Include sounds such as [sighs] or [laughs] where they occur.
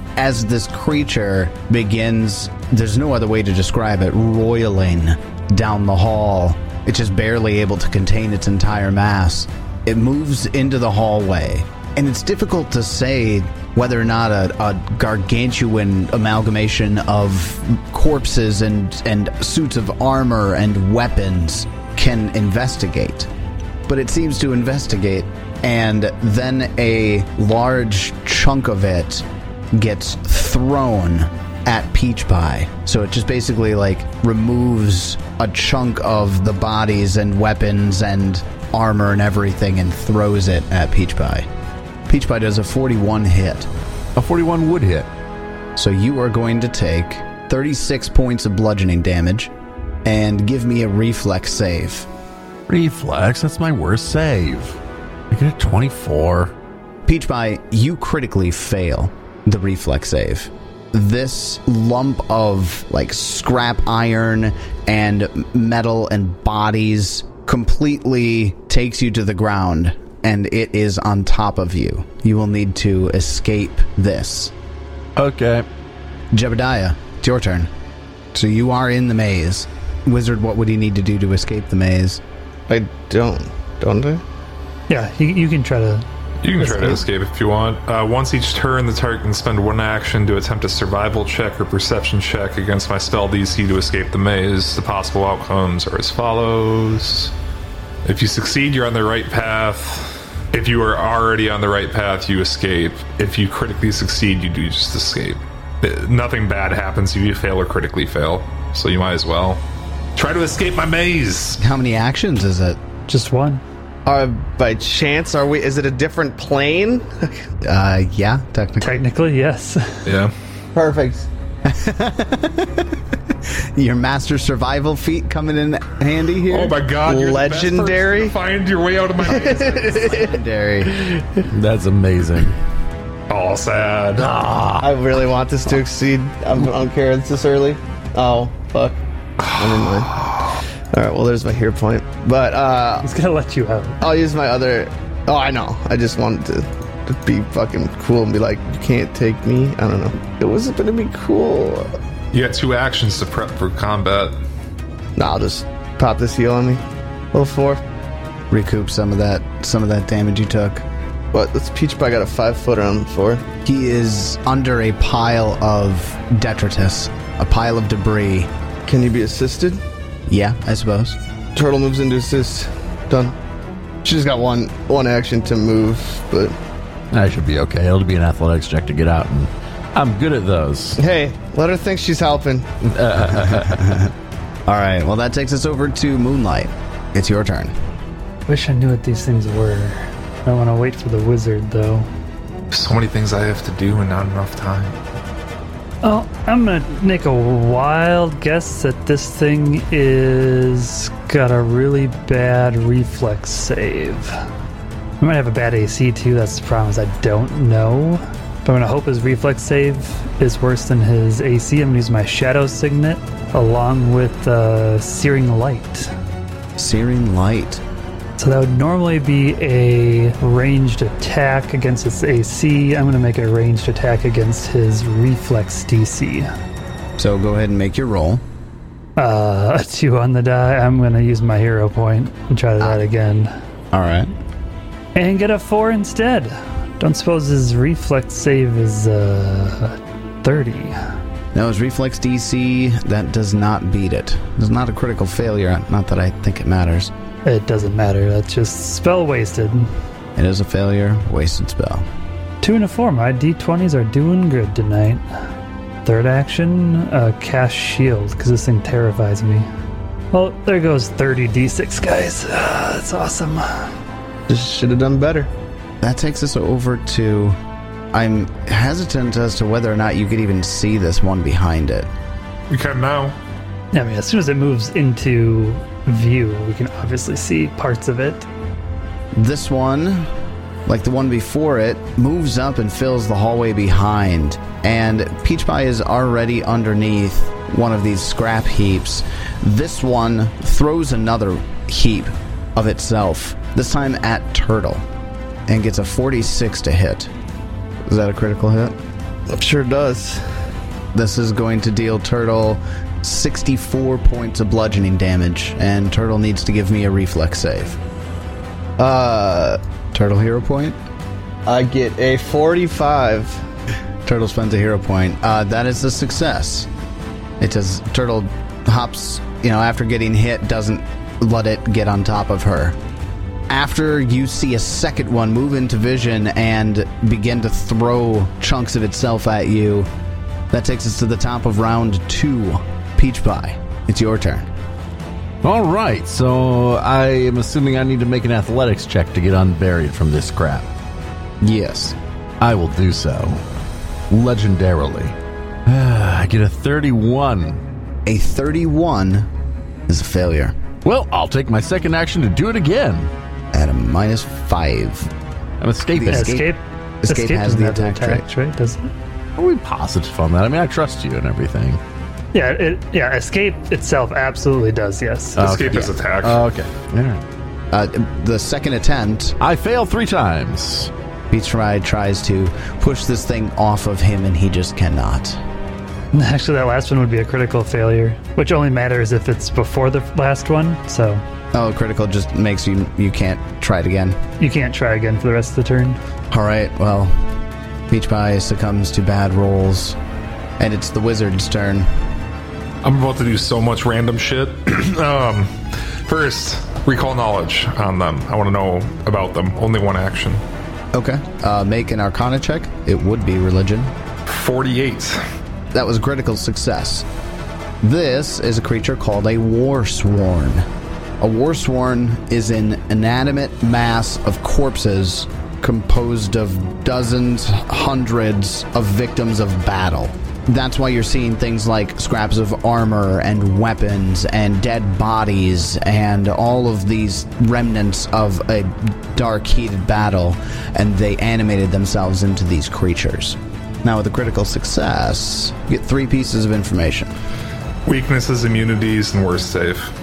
as this creature begins, there's no other way to describe it, roiling down the hall. It's just barely able to contain its entire mass. It moves into the hallway, and it's difficult to say whether or not a, a gargantuan amalgamation of corpses and, and suits of armor and weapons can investigate but it seems to investigate, and then a large chunk of it gets thrown at Peach Pie. So it just basically like removes a chunk of the bodies and weapons and armor and everything and throws it at Peach Pie. Peach Pie does a 41 hit. A 41 would hit. So you are going to take 36 points of bludgeoning damage and give me a reflex save. Reflex, that's my worst save. I get a 24. Peach Pie, you critically fail the reflex save. This lump of like scrap iron and metal and bodies completely takes you to the ground and it is on top of you. You will need to escape this. Okay. Jebediah, it's your turn. So you are in the maze. Wizard, what would he need to do to escape the maze? I don't, don't I? Yeah, you, you can try to. You can try to escape if you want. Uh, once each turn, the target can spend one action to attempt a survival check or perception check against my spell DC to escape the maze. The possible outcomes are as follows. If you succeed, you're on the right path. If you are already on the right path, you escape. If you critically succeed, you do just escape. Uh, Nothing bad happens if you fail or critically fail, so you might as well. Try to escape my maze! How many actions is it? Just one. Are Uh, by chance are we? Is it a different plane? [laughs] Uh, yeah, technically. [laughs] Technically, yes. [laughs] Yeah. Perfect. Your master survival feat coming in handy here. Oh my god, you're Legendary? The best person to find your way out of my maze. Legendary. That's amazing. All Ah. sad. I really want this to exceed. I'm, I don't care. It's this early. Oh fuck. Never mind. All right. Well, there's my hero point. But uh, He's gonna let you out. I'll use my other. Oh, I know. I just wanted to, to be fucking cool and be like, you can't take me. I don't know. It wasn't gonna be cool. You got two actions to prep for combat. Nah, I'll just pop this heal on me. Level four. Recoup some of that some of that damage you took. What? This peach pie got a five footer on the floor. He is under a pile of detritus, a pile of debris. Can you be assisted? Yeah, I suppose. Turtle moves into assist. Done. She's got one one action to move, but I should be okay. It'll be an athletics check to get out, and I'm good at those. hey, let her think she's helping. All right. Well, that takes us over to Moonlight. It's your turn. Wish I knew what these things were. I want to wait for the wizard though. So many things I have to do and not enough time. Oh, I'm gonna make a wild guess that this thing is got a really bad reflex save. I might have a bad AC too. That's the problem. Is I don't know. But I'm gonna hope his reflex save is worse than his AC. I'm gonna use my shadow signet along with uh, searing light. Searing light. So that would normally be a ranged attack against its AC. I'm going to make a ranged attack against his reflex DC. So go ahead and make your roll. Uh, [laughs] a two on the die. I'm going to use my hero point and try that again. All right. And get a four instead. Don't suppose his reflex save is uh, 30. Now his reflex DC that does not beat it. It's not a critical failure. Not that I think it matters. It doesn't matter. That's just spell wasted. It is a failure. Wasted spell. Two and a four. My d20s are doing good tonight. Third action, uh, cast shield, because this thing terrifies me. Well, there goes 30 d6, guys. Ah, that's awesome. Just should have done better. That takes us over to. I'm hesitant as to whether or not you could even see this one behind it. You can now. I mean, as soon as it moves into view, we can obviously see parts of it. This one, like the one before it, moves up and fills the hallway behind. And Peach Pie is already underneath one of these scrap heaps. This one throws another heap of itself, this time at Turtle, and gets a 46 to hit. Is that a critical hit? Sure does. This is going to deal Turtle 64 points of bludgeoning damage, and Turtle needs to give me a reflex save. Uh, Turtle hero point? I get a 45. Turtle spends a hero point. Uh, that is a success. It does. Turtle hops, you know, after getting hit, doesn't let it get on top of her. After you see a second one move into vision and begin to throw chunks of itself at you, that takes us to the top of round two. Peach Pie, it's your turn. All right, so I am assuming I need to make an athletics check to get unburied from this crap. Yes. I will do so. Legendarily. [sighs] I get a 31. A 31 is a failure Well, I'll take my second action to do it again. at a minus five. I'm escaping. Yes. Escape- Escape. escape has doesn't the have attack trait. trait, does it? Are we positive on that? I mean, I trust you and everything. Yeah, it, yeah. Escape itself absolutely does. Yes. Oh. Escape his attack. Okay. All right. Uh, the second attempt I fail three times. Beach Ride tries to push this thing off of him and he just cannot. [laughs] Actually, that last one would be a critical failure, which only matters if it's before the last one. So Oh, critical just makes you you can't try it again. you can't try again for the rest of the turn. All right, well, Beach Pie succumbs to bad rolls, and it's the wizard's turn. I'm about to do so much random shit. [clears throat] um, first, recall knowledge on them. I want to know about them. Only one action. Okay, uh, make an Arcana check. It would be religion. 48. That was a critical success. This is a creature called a war sworn. A war sworn is an inanimate mass of corpses composed of dozens, hundreds of victims of battle. That's why you're seeing things like scraps of armor and weapons and dead bodies and all of these remnants of a dark, heated battle, and they animated themselves into these creatures. Now, with a critical success, you get three pieces of information Weaknesses, immunities, and worst save.